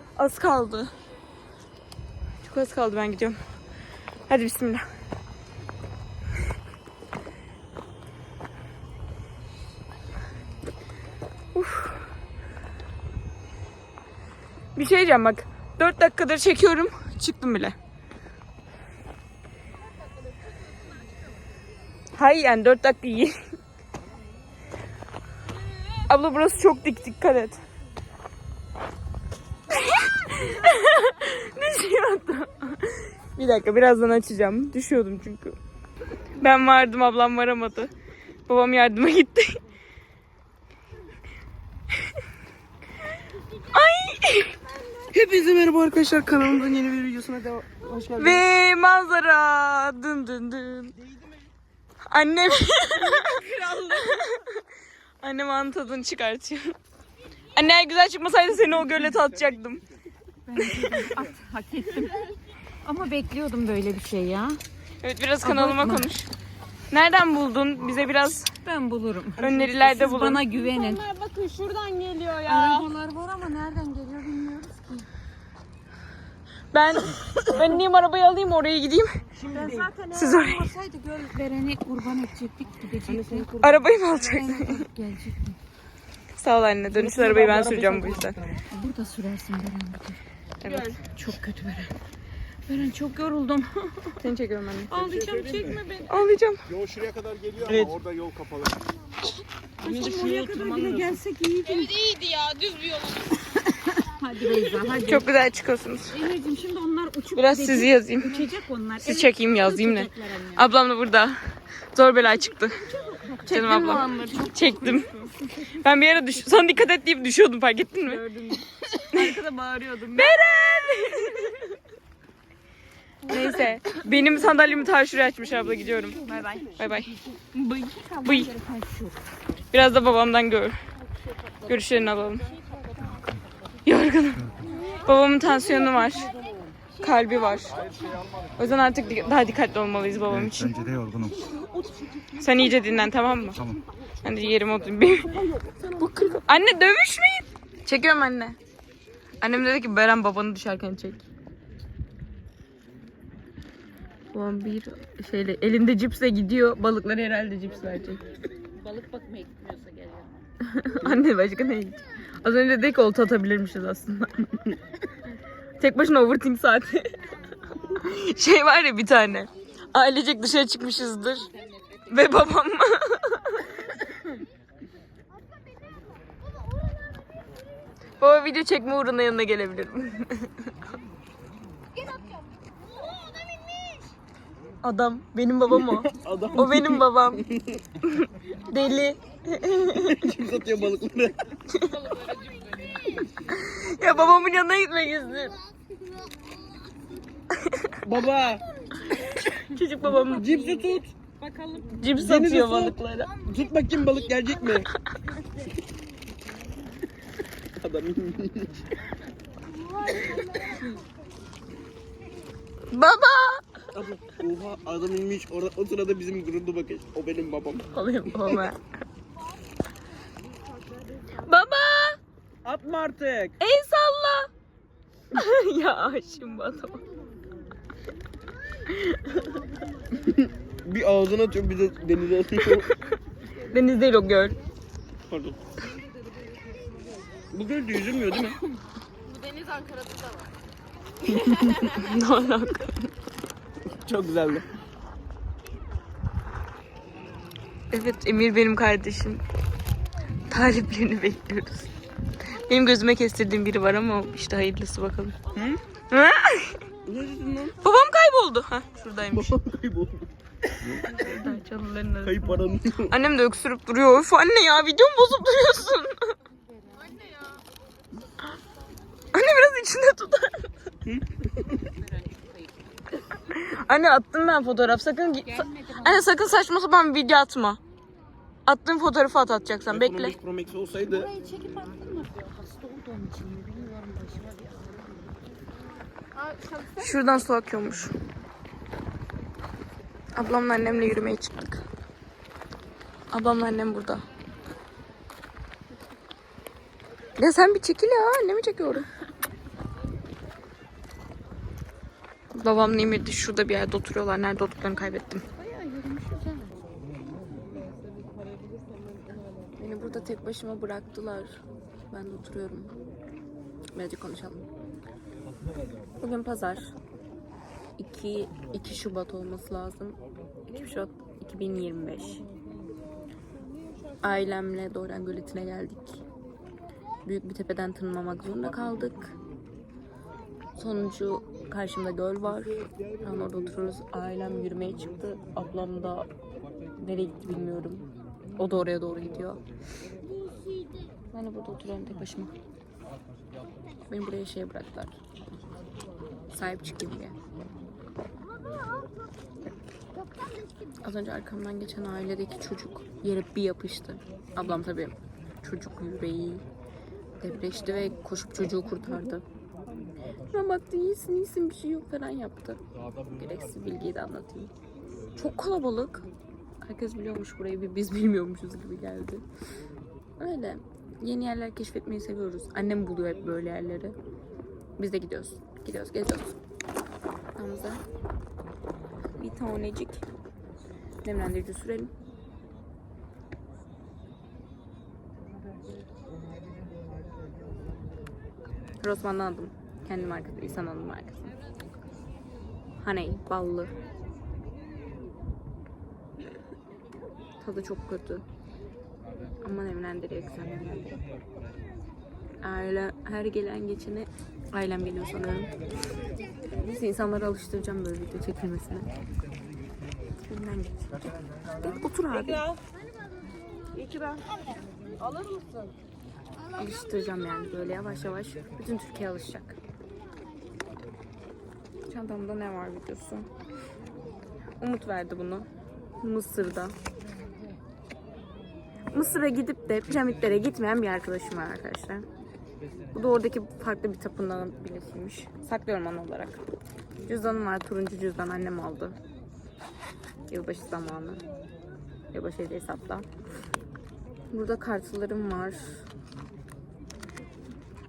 az kaldı. Çok az kaldı ben gidiyorum. Hadi bismillah. Bir şey diyeceğim bak. 4 dakikadır çekiyorum. Çıktım bile. Hayır yani 4 dakika iyi. Abla burası çok dik dikkat et. Düşüyordu. Bir dakika birazdan açacağım. Düşüyordum çünkü. Ben vardım ablam varamadı. Babam yardıma gitti. Ay! Hepinize merhaba arkadaşlar kanalımızın yeni bir videosuna devam. Hoş geldiniz. Ve manzara dın dın dın. Annem Annem anın tadını çıkartıyor. Anne eğer güzel çıkmasaydı seni o gölete atacaktım. Hak ettim. Ama bekliyordum böyle bir şey ya. Evet biraz kanalıma Abartma. konuş. Nereden buldun? Bize biraz Ben bulurum. önerilerde Siz bulun. bana güvenin. Onlar bakın şuradan geliyor ya. Arabalar var ama nereden geliyor. Ben önleyeyim arabayı alayım oraya gideyim. Ben zaten Siz oraya- olmasaydı göl vereni kurban edecektik gidecektik. Arabayı mı alacaksın? Gelecektik. Sağ ol anne. Dönüşte arabayı ben süreceğim bu yüzden. Burada sürersin Beren. Evet. Çok kötü Beren. Beren çok yoruldum. Seni çekiyorum anne. Ağlayacağım çekme beni. Ağlayacağım. Yol şuraya kadar geliyor Evet. ama orada yol kapalı. Oraya kadar bile gelsek iyiydi. Evet iyiydi ya düz bir yol. Hadi Beyza hadi. Çok güzel çıkıyorsunuz. Emir'cim şimdi onlar uçup Biraz gidecek. sizi yazayım. Uçacak onlar. Siz çekeyim yazayım ne? uçacaklar. Ablam da burada. Zor bela çıktı. Canım ablam. Çektim. Ben bir ara düş sana dikkat et deyip düşüyordum fark ettin mi? Gördüm. Arkada bağırıyordum. Beren! Neyse. Benim sandalyemi ta şuraya açmış abla gidiyorum. Bay bay. Bay bay. Bıy. Bıy. Biraz da babamdan gör. Görüşlerini alalım. Yorgunum. Babamın tansiyonu var. Kalbi var. O yüzden artık di- daha dikkatli olmalıyız babam için. Bence de yorgunum. Sen iyice dinlen tamam mı? Tamam. Ben de yerim oturayım. Anne dövüşmeyin. Çekiyorum anne. Annem dedi ki Beren babanı düşerken çek. Babam bir şeyle elinde cipsle gidiyor. Balıkları herhalde cips verecek. Balık bakmaya gitmiyorsa geliyor. Anne başka ne gidecek? Az önce dedi ki olta atabilirmişiz aslında. Tek başına overthink saati. şey var ya bir tane. Ailecek dışarı çıkmışızdır. Ve babam Baba video çekme uğruna yanına gelebilirim. Adam. Benim babam o. Adam O benim babam. Deli. Kim satıyor balıkları? Ya babamın yanına gitmek istiyorum. Baba Çocuk babam cipsi tut. cips Denize satıyor su. balıklara. Tut bakayım balık gelecek mi? Adam inmiş. Baba! Adam, oha adam inmiş. Orada, o sırada bizim gururlu bakış. O benim babam. Alayım baba. Baba! Atma artık. El salla! ya aşkım adama. Bir ağzına atıyor bir de denize atıyor. Deniz değil o göl. Pardon. Bu göl de yüzülmüyor değil mi? Bu deniz Ankara'da da var. ne alaka? Çok güzeldi. Evet Emir benim kardeşim. Taliplerini bekliyoruz. Benim gözüme kestirdiğim biri var ama işte hayırlısı bakalım. Hı? Lan? Babam kayboldu. Hah şuradaymış. Babam kayboldu. Çalıların. Kayıp. Annem de öksürüp duruyor. Of anne ya videomu bozup duruyorsun. Anne ya. Anne biraz içinde tutar. Anne attım ben fotoğraf. Sakın Anne sakın saçma sapan bir video atma. Attığın fotoğrafı at atacaksan. Bekle. 15 Pro Max olsaydı Burayı çekip olduğum için mi bilmiyorum başıma bir çalışsa Şuradan su akıyormuş. Ablamla annemle yürümeye çıktık. Ablamla annem burada. Ya sen bir çekil ya. Annemi çekiyorum. Babamla Emir de şurada bir yerde oturuyorlar. Nerede olduklarını kaybettim. Beni burada tek başıma bıraktılar. Ben de oturuyorum. Birazcık konuşalım. Bugün pazar. 2, 2 Şubat olması lazım. 2 Şubat 2025. Ailemle Doğran Göleti'ne geldik. Büyük bir tepeden tırmanmak zorunda kaldık. Sonucu karşımda göl var. Ben orada oturuyoruz. Ailem yürümeye çıktı. Ablam da nereye gitti bilmiyorum. O da oraya doğru gidiyor. Ben burada oturuyorum tek başıma. Beni buraya şey bıraktılar. Sahip çıkayım diye. Az önce arkamdan geçen ailedeki çocuk yere bir yapıştı. Ablam tabii çocuk yüreği depreşti ve koşup çocuğu kurtardı. Baktı iyisin iyisin bir şey yok falan yaptı. Gereksiz bilgiyi de anlatayım. Çok kalabalık. Herkes biliyormuş burayı bir biz bilmiyormuşuz gibi geldi. Öyle. Yeni yerler keşfetmeyi seviyoruz. Annem buluyor hep böyle yerleri. Biz de gidiyoruz. Gidiyoruz, geziyoruz. Hamza. Bir tanecik. Nemlendirici sürelim. Rossmann'dan aldım. Kendi markası, İhsan Hanım markası. Honey, ballı. Tadı çok kötü. Ama nemlendiriyor, güzel nemlendiriyor. Aile, her gelen geçene ailem geliyor sanıyorum. Neyse insanları alıştıracağım böyle video çekilmesine. Önden geç. Gel otur abi. İkra. İkra. Alır mısın? Alıştıracağım yani böyle yavaş yavaş. Bütün Türkiye alışacak. Çantamda ne var videosu? Umut verdi bunu. Mısır'da. Mısır'a gidip de piramitlere gitmeyen bir arkadaşım var arkadaşlar. Bu da oradaki farklı bir tapınağın biletiymiş. Saklıyorum onu olarak. Cüzdanım var. Turuncu cüzdan annem aldı. Yılbaşı zamanı. Yılbaşı hediyesi hatta. Burada kartlarım var.